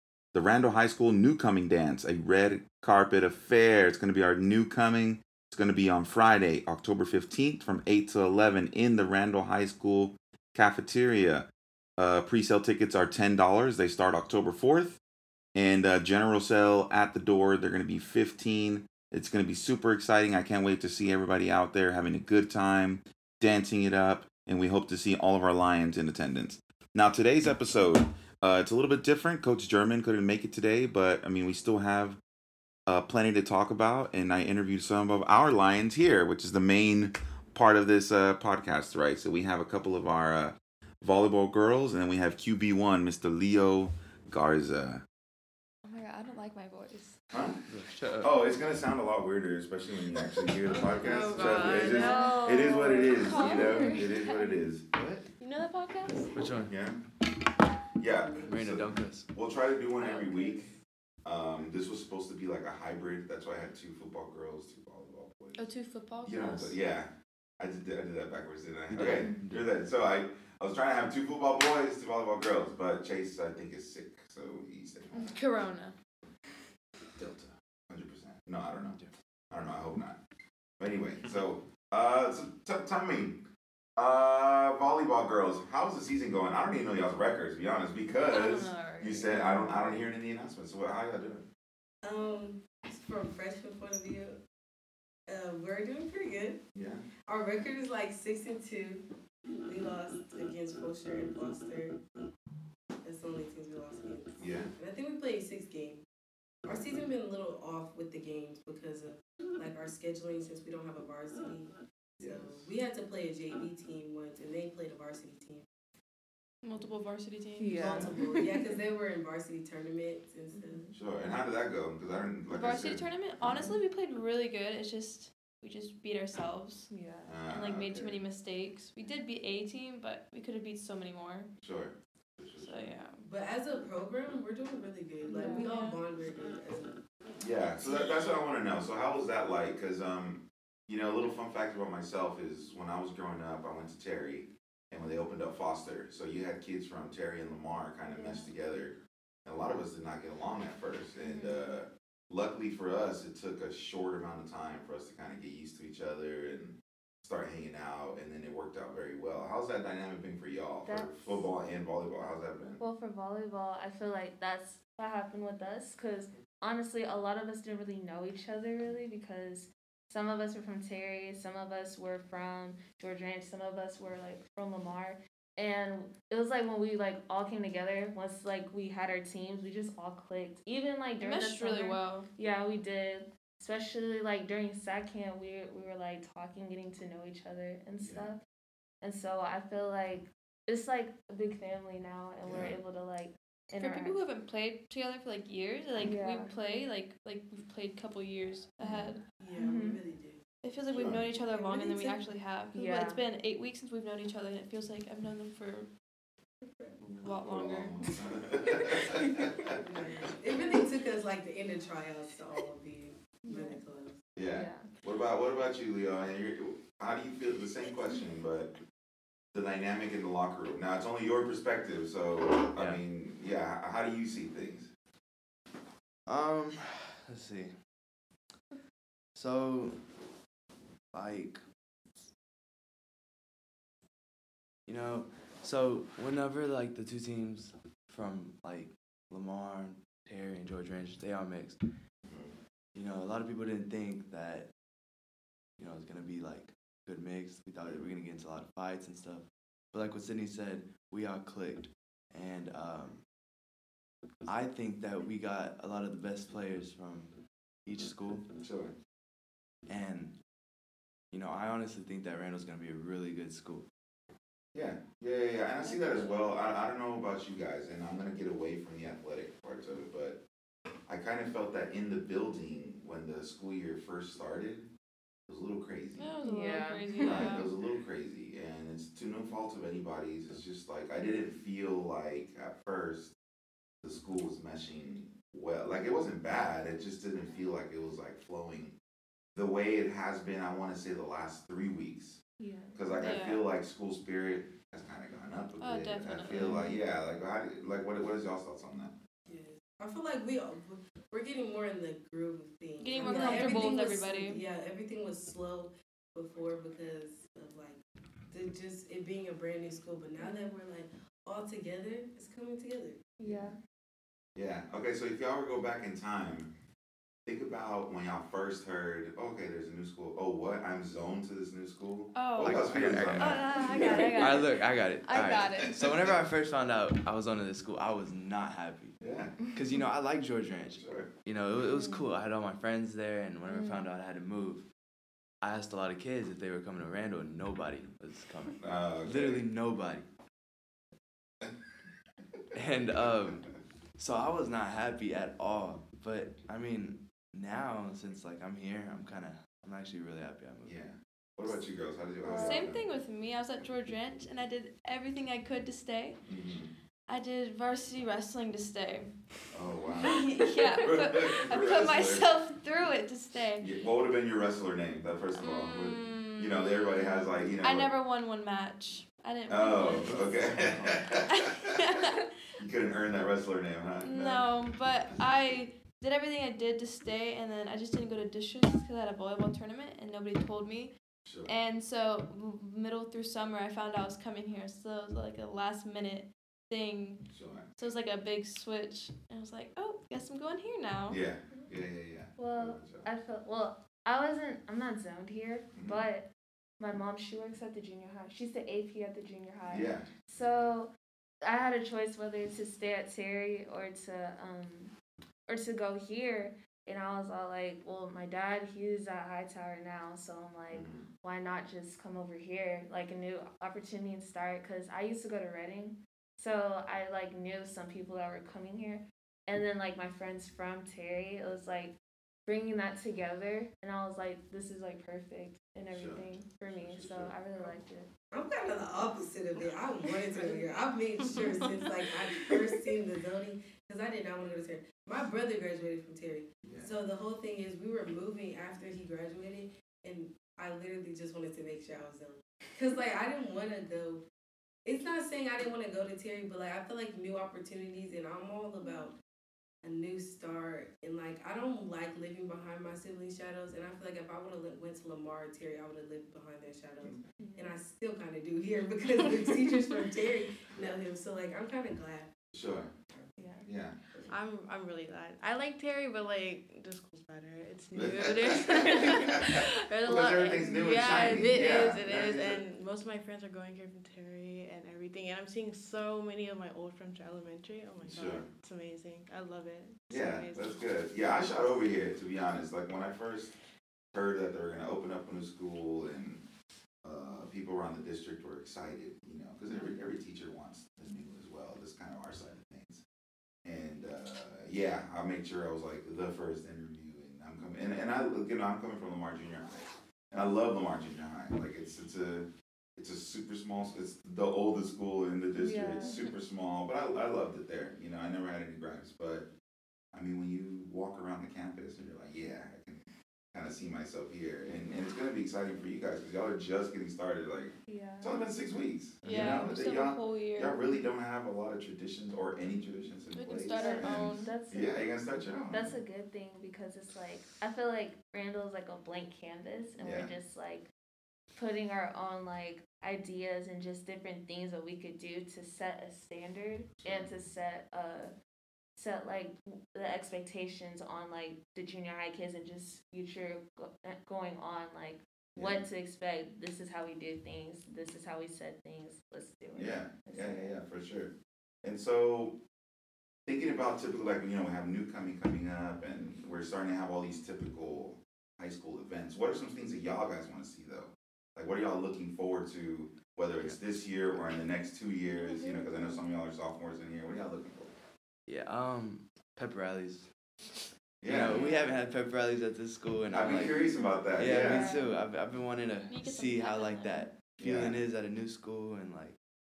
the Randall High School Newcoming Dance, a red carpet affair. It's going to be our newcoming. It's going to be on Friday, October 15th from 8 to 11 in the Randall High School cafeteria. Uh, Pre sale tickets are $10. They start October 4th. And uh, general sale at the door, they're going to be 15 It's going to be super exciting. I can't wait to see everybody out there having a good time dancing it up, and we hope to see all of our Lions in attendance. Now, today's episode, uh, it's a little bit different. Coach German couldn't make it today, but I mean, we still have uh, plenty to talk about, and I interviewed some of our Lions here, which is the main part of this uh, podcast, right? So we have a couple of our uh, volleyball girls, and then we have QB1, Mr. Leo Garza. Oh my god, I don't like my voice. Oh, it's gonna sound a lot weirder, especially when you actually hear the podcast. Oh, Trust me, it's just- God, it is what it is, you know? It is what it is. You know the podcast? Which one? Yeah. Yeah. so Marina Dunkas. We'll try to do one every week. Um, this was supposed to be like a hybrid. That's why I had two football girls, two volleyball Oh, boys. two football You know, girls. but yeah. I did, I did that backwards, didn't I? You did. Okay, do that. So I, I was trying to have two football boys, two volleyball girls, but Chase, I think, is sick, so he's stayed Mm-hmm. home. Corona. Delta. 100%. No, I don't know. I don't know. I hope not. But anyway, so, uh, so t- tell me, uh, volleyball girls, how's the season going? I don't even know y'all's records, to be honest, I don't because know. you said I don't, I don't hear any of the announcements. So what, how y'all doing? Um, from freshman point of view, uh, we're doing pretty good. Yeah. Our record is like six and two. We lost against Fulcher and Foster. That's the only teams we lost against. Yeah. And I think we played six games. Our season been a little off with the games because of like our scheduling since we don't have a varsity. So we had to play a JV team once, and they played a varsity team. Multiple varsity teams. Yeah. Multiple, yeah, because they were in varsity tournaments and stuff. Sure. And how did that go? Because I didn't, The like I varsity said, tournament, honestly, we played really good. It's just, we just beat ourselves Yeah. uh, and like made too okay. many mistakes. We did beat A team, but we could have beat so many more. Sure. So yeah. But as a program, we're doing really good. Like we all Yeah. bond very good as a Yeah, so that, that's what I want to know. So how was that like? Because um, you know, a little fun fact about myself is when I was growing up, I went to Terry, and when they opened up Foster, so you had kids from Terry and Lamar kind of meshed together, and a lot of us did not get along at first. And uh, luckily for us, it took a short amount of time for us to kind of get used to each other and start hanging out, and then it worked out very well. How's that dynamic been for y'all for That's- football and volleyball? How's that been? Well, for volleyball, I feel like that's that happened with us because honestly, a lot of us didn't really know each other really because some of us were from Terry, some of us were from George Ranch, some of us were like from Lamar, and it was like when we like all came together. Once like we had our teams, we just all clicked. Even like It during the meshed really summer- well. Yeah, we did. Especially like during SAC camp, we we were like talking, getting to know each other and Yeah. stuff. And so I feel like it's like a big family now, and we're Yeah. able to like For interact. people who haven't played together for like years, like we Yeah. play like like we've played couple years ahead. yeah, Mm-hmm. we Mhm. really do. It feels like we've Sure. known each other It longer really than we did. actually have. 'Cause, like, Yeah. It's been eight weeks since we've known each other, and it feels like I've known them for a lot longer. It really took us like the end of tryouts to all be really close. yeah. What about what about you, Leo? And you how do you feel? The same question, but the dynamic in the locker room. Now it's only your perspective, so I Yeah. mean, yeah. h- How do you see things? Um, let's see. So, like, you know, so whenever like the two teams from like Lamar, and Terry, and George Ranch, they all mixed. You know, a lot of people didn't think that, you know, it was gonna be like good mix. We thought that we were gonna get into a lot of fights and stuff. But like what Sydney said, we all clicked, and um, I think that we got a lot of the best players from each school, Sure. and you know, I honestly think that Randall's gonna be a really good school. Yeah, yeah, yeah, yeah. And I see that as well. I, I don't know about you guys, and I'm gonna get away from the athletic parts of it, but I kind of felt that in the building when the school year first started, it was a little crazy. That was a little Yeah. crazy. Right, Yeah. it was a little crazy, and it's to no fault of anybody's. It's just like I didn't feel like at first the school was meshing well. Like it wasn't bad. It just didn't feel like it was like flowing the way it has been, I want to say the last three weeks. Yeah. Cause like I Yeah. feel like school spirit has kind of gone up a Oh, bit. I definitely. feel like yeah, like how, do- like what what is y'all thoughts on that? Yes. I feel like we all, we're getting more in the groove of things. Getting I more feel like comfortable with everything was- everybody. Yeah, everything was slow before because of like the, just it being a brand new school. But now that we're like all together, it's coming together. Yeah. Yeah. Okay. So if y'all were to go back in time, think about when y'all first heard. Okay, there's a new school. Oh, what? I'm zoned to this new school. Oh. What I- was I- feelings I- on Oh, no, no, that? I got it. I got I it. look, I got it. I All right. got it. So whenever I first found out I was on to this school, I was not happy. Yeah. Cause you know I like George Ranch. Sure. You know it, wa- it was Mm. cool. I had all my friends there, and whenever Mm. I found out I had to move, I asked a lot of kids if they were coming to Randall, and nobody was coming. Uh, okay. Literally nobody. and um, so I was not happy at all. But I mean, now since like I'm here, I'm kind of I'm actually really happy I moved. Yeah. What about you girls? How did you? how did y'all Same feel? thing with me. I was at George Ranch and I did everything I could to stay. Mhm. I did varsity wrestling to stay. Oh wow. yeah, I put, I Wrestler. put myself through it to stay. Yeah, what would have been your wrestler name? That first of all, would- you know, everybody has like you know. Mm. I never won one match. I didn't. win Oh, one. okay. you couldn't earn that wrestler name, huh? no, but I did everything I did to stay, and then I just didn't go to districts because I had a volleyball tournament and nobody told me. Sure. And so m- middle through summer, I found out I was coming here, so it was like a last minute thing. Sure. So it was like a big switch, and I was like, oh, guess I'm going here now. Yeah. Yeah. Yeah. Yeah. Well, I felt well. I wasn't. I'm not zoned here, Mm-hmm. but my mom. She works at the junior high. She's the AP at the junior high. Yeah. So I had a choice whether to stay at Terry or to um or to go here. And I was all like, well, my dad, he's at Hightower now. So I'm like, Mhm. why not just come over here, like a new opportunity and start? Because I used to go to Reading. So I like knew some people that were coming here. And then like my friends from Terry, it was like bringing that together. And I was like, this is like perfect and Sure. everything for me. sure, So sure. I really liked it. I'm kind of the opposite of it. I wanted to go here. I made sure since like I first seen the zoning because I did not want to go to Terry. My brother graduated from Terry, Yeah. so the whole thing is we were moving after he graduated, and I literally just wanted to make sure I was zoned because like I didn't want to go. It's not saying I didn't want to go to Terry, but like I feel like new opportunities, and I'm all about a new start. And like I don't like living behind my siblings' shadows, and I feel like if I would have went to Lamar or Terry, I would have lived behind their shadows and I still kind of do here because the teachers from Terry know him. So like, I'm kind of glad. Sure. Yeah. Yeah. I'm I'm really glad. I like Terry, but like the school's better. It's new. Because There's, there's a lot. everything's new and yeah, it shiny. is. Yeah, It everything's is. a- And most of my friends are going here from Terry and everything. And I'm seeing so many of my old friends from elementary. Oh my god, Sure. it's amazing. I love it. It's Yeah, amazing. that's good. Yeah, I shot over here to be honest. Like when I first heard that they were gonna open up a new school and uh, people around the district were excited, you know, because every every teacher wants the new as well. That's kind of our side of things. And uh, yeah, I made sure I was like the first interview, and I'm coming. And, and I look, you know, I'm coming from Lamar Junior High, and I love Lamar Junior High. Like it's it's a it's a super small. s- It's the oldest school in the district. Yeah. It's super small, but I I loved it there. You know, I never had any gripes, but I mean, when you walk around the campus and you're like, yeah, I can kind of see myself here. And, and it's going to be exciting for you guys because y'all are just getting started. Like, it's Yeah. only been six weeks. Yeah, You know, we're that still a y'all, whole y'all year. really don't have a lot of traditions or any traditions in We can place. start our and- own. That's Yeah, you're going to start your own. That's a good thing because it's like I feel like Randall's like a blank canvas and Yeah. we're just like putting our own like ideas and just different things that we could do to set a standard and to set uh set like the expectations on like the junior high kids and just future go- uh, going on like Yeah. what to expect this is how we do things this is how we said things let's do it Yeah, Let's yeah, do it. yeah, yeah, for sure. And so, thinking about typical, like, you know, we have new coming coming up and we're starting to have all these typical high school events. What are some things that y'all guys want to see, though? Like, what are y'all looking forward to, whether it's this year or in the next two years? You know, because I know some of y'all are sophomores in here. What are y'all looking for? Yeah. Um, pep rallies. Yeah, You know, we haven't had pep rallies at this school, and I've I'm been like, curious about that. yeah, Yeah. me too. I've I've been wanting You to get some see how pep like rally. that Yeah. feeling is at a new school, and like